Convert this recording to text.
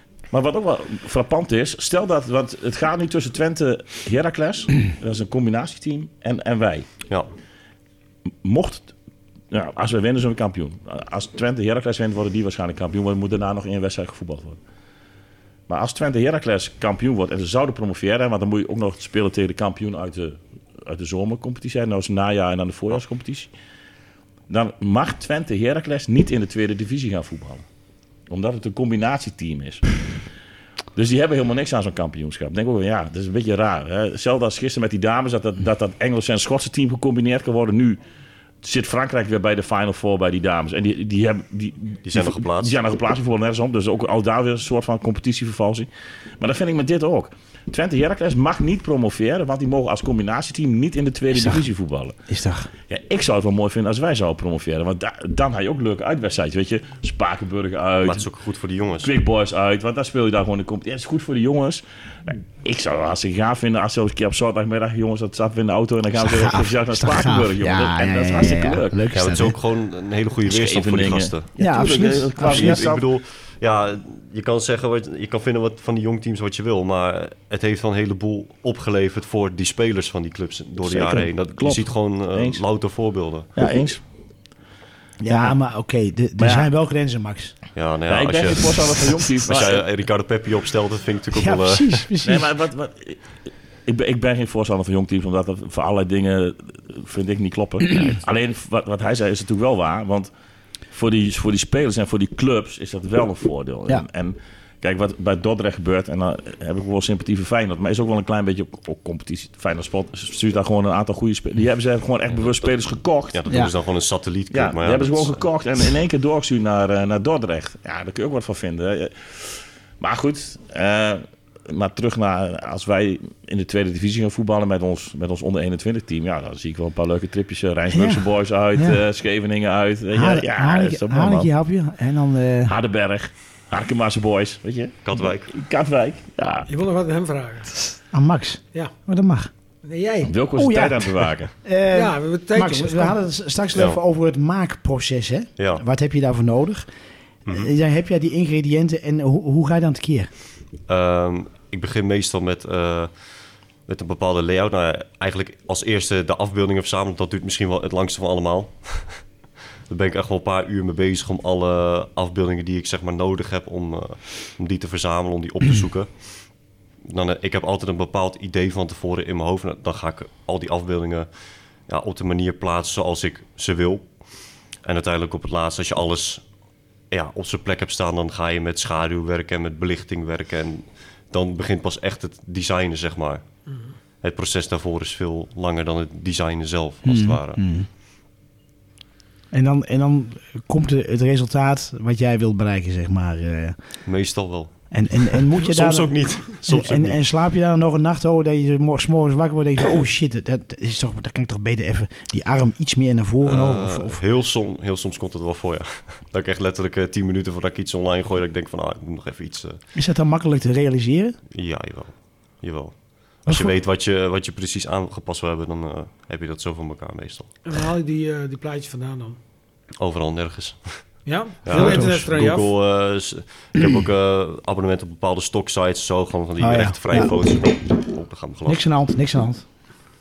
maar wat ook wel frappant is, stel dat, want het gaat nu tussen Twente Heracles, dat is een combinatieteam, en, en wij. Ja. Mocht, nou, als we winnen, zijn we kampioen. Als Twente Heracles wint, worden die waarschijnlijk kampioen, maar er moet daarna nog één wedstrijd gevoetbald worden. Maar als Twente Heracles kampioen wordt en ze zouden promoveren, want dan moet je ook nog spelen tegen de kampioen uit de, uit de zomercompetitie, nou is het najaar en dan de voorjaarscompetitie, dan mag Twente Heracles niet in de tweede divisie gaan voetballen. Omdat het een combinatieteam is. Dus die hebben helemaal niks aan zo'n kampioenschap. Ik Denk ook, ja, dat is een beetje raar. Hè? Hetzelfde als gisteren met die dames, dat dat, dat, dat Engelse en Schotse team gecombineerd kan worden. Nu zit Frankrijk weer bij de Final Four bij die dames. En die, die, hebben, die, Die zijn nog geplaatst. Die zijn nog geplaatst, voor nergens om. Dus ook al daar weer een soort van competitievervalsing. Maar dat vind ik met dit ook. Twente Heracles mag niet promoveren, want die mogen als combinatieteam niet in de tweede divisie voetballen. Is dat? Ja, ik zou het wel mooi vinden als wij zouden promoveren. Want da- dan had je ook leuke uitwedstrijd. Weet je, Spakenburg Maar het uit, is ook goed voor de jongens. Quick Boys uit. Want dan speel je daar gewoon de competitie. Ja, het is goed voor de jongens. Nou, ik zou het hartstikke gaaf vinden als ze een keer op zaterdagmiddag... jongens, dat stappen we in de auto en dan gaan we gaaf. even naar Is dat gaaf? Spakenburg. jongen. Ja, Dat- en ja, dat is ja, hartstikke ja, ja. leuk. Leuk Ja, maar het is dat, ook gewoon een hele goede weerstand voor die Scheveningen. gasten. Ja, tuurlijk, absoluut. hè, dat qua Absoluut. Ik weerstand- bedoel, ja, je kan zeggen, wat, je kan vinden wat van die jong teams wat je wil, maar het heeft wel een heleboel opgeleverd voor die spelers van die clubs door de Zeker. jaren heen. Dat, je Klopt. ziet gewoon eh, Eens. louter voorbeelden. Ja, eens. Ja, maar oké, de- er ja. zijn wel grenzen, Max. Ja, nou ja, Ja, ik ben geen als je, voorstander van jong team. als maar- jij Ricardo Peppi opstelt, dat vind ik natuurlijk Ja, ook wel... eh, precies, precies. Nee, maar wat, wat, ik, ben, ik ben geen voorstander van jong teams, omdat dat voor allerlei dingen eh, vind ik niet kloppen. Alleen wat, wat hij zei is natuurlijk wel waar, want voor die, voor die spelers en voor die clubs is dat wel een voordeel. Ja. En, en kijk, wat bij Dordrecht gebeurt, en dan heb ik wel sympathie voor Feyenoord, maar is ook wel een klein beetje op, op competitie. Feyenoord spot, stuurt daar gewoon een aantal goede spelers. Die hebben ze gewoon echt bewust spelers gekocht. Ja, dat Ja. doen ze dan gewoon een satellietclub. Ja, maar die hebben ze dat gewoon is- gekocht en in één keer doorgestuurd naar, eh, naar Dordrecht. Ja, daar kun je ook wat van vinden. hè. Maar goed, eh, maar terug naar als wij in de tweede divisie gaan voetballen met ons, met ons onder 21 team. Ja, dan zie ik wel een paar leuke tripjes. eh, Rijnsburgse Ja. Boys uit, Ja. eh, Scheveningen uit. Eh, Hane- ja, ja, dat is Haneke- toch mooi, man. Haneke hapje en dan... eh, Hardenberg, Harkemaarse Boys, weet je. Katwijk. Katwijk, ja. Je wil nog wat aan hem vragen. aan Max. Ja. Maar dat mag. Nee, jij. Wilco is de Oh, ja. tijd aan het bewaken. Eh, Ja, we hebben tijd, Max, jongens. we Kom. hadden het straks Ja. even over het maakproces. Hè? Ja. Mhm. Wat heb je daarvoor nodig? Eh, dan heb jij die ingrediënten en hoe, hoe ga je dan tekeer? Ehm, ik begin meestal met, eh, met een bepaalde layout. Nou, ja, eigenlijk als eerste de afbeeldingen verzamelen. Dat duurt misschien wel het langste van allemaal. Daar ben ik echt wel een paar uur mee bezig om alle afbeeldingen die ik zeg maar nodig heb om, eh, om die te verzamelen, om die op te zoeken. Dan, eh, ik heb altijd een bepaald idee van tevoren in mijn hoofd. Nou, Dan ga ik al die afbeeldingen ja, op de manier plaatsen zoals ik ze wil. En uiteindelijk op het laatst, als je alles ja, op zijn plek hebt staan, dan ga je met schaduw werken en met belichting werken. En dan begint pas echt het designen, zeg maar. Het proces daarvoor is veel langer dan het designen zelf, als Mhm. het ware. En dan, en dan komt de- het resultaat wat jij wilt bereiken, zeg maar. eh. Meestal wel. en, en, en moet je daar... Soms ook niet. Soms en, ook en, niet. en slaap je daar dan nog een nacht over dat je morgens, morgens wakker wordt en denk je, oh shit, dat, dat is toch, dat kan ik toch beter even die arm iets meer naar voren houden? Oh, Of, Eh, of, heel, som, heel soms komt het wel voor, ja. Dat ik echt letterlijk eh, 10 minuten voordat ik iets online gooi, dat ik denk van, ah, ik moet nog even iets... eh, is dat dan makkelijk te realiseren? ja, jawel. Jawel. Als je voor- weet wat je, wat je precies aangepast wil hebben, dan eh, heb je dat zo van elkaar meestal. En waar haal je die, eh, die plaatjes vandaan dan? Overal nergens. Ja? Ja, Veel dus internet vraag je af. Google, eh, s- ik heb ook eh abonnement op bepaalde stocksites, zo gewoon van die Oh, ja. echt vrij Ja. foto's. Oh, daar gaan we glas. Niks aan de hand, niks aan de hand.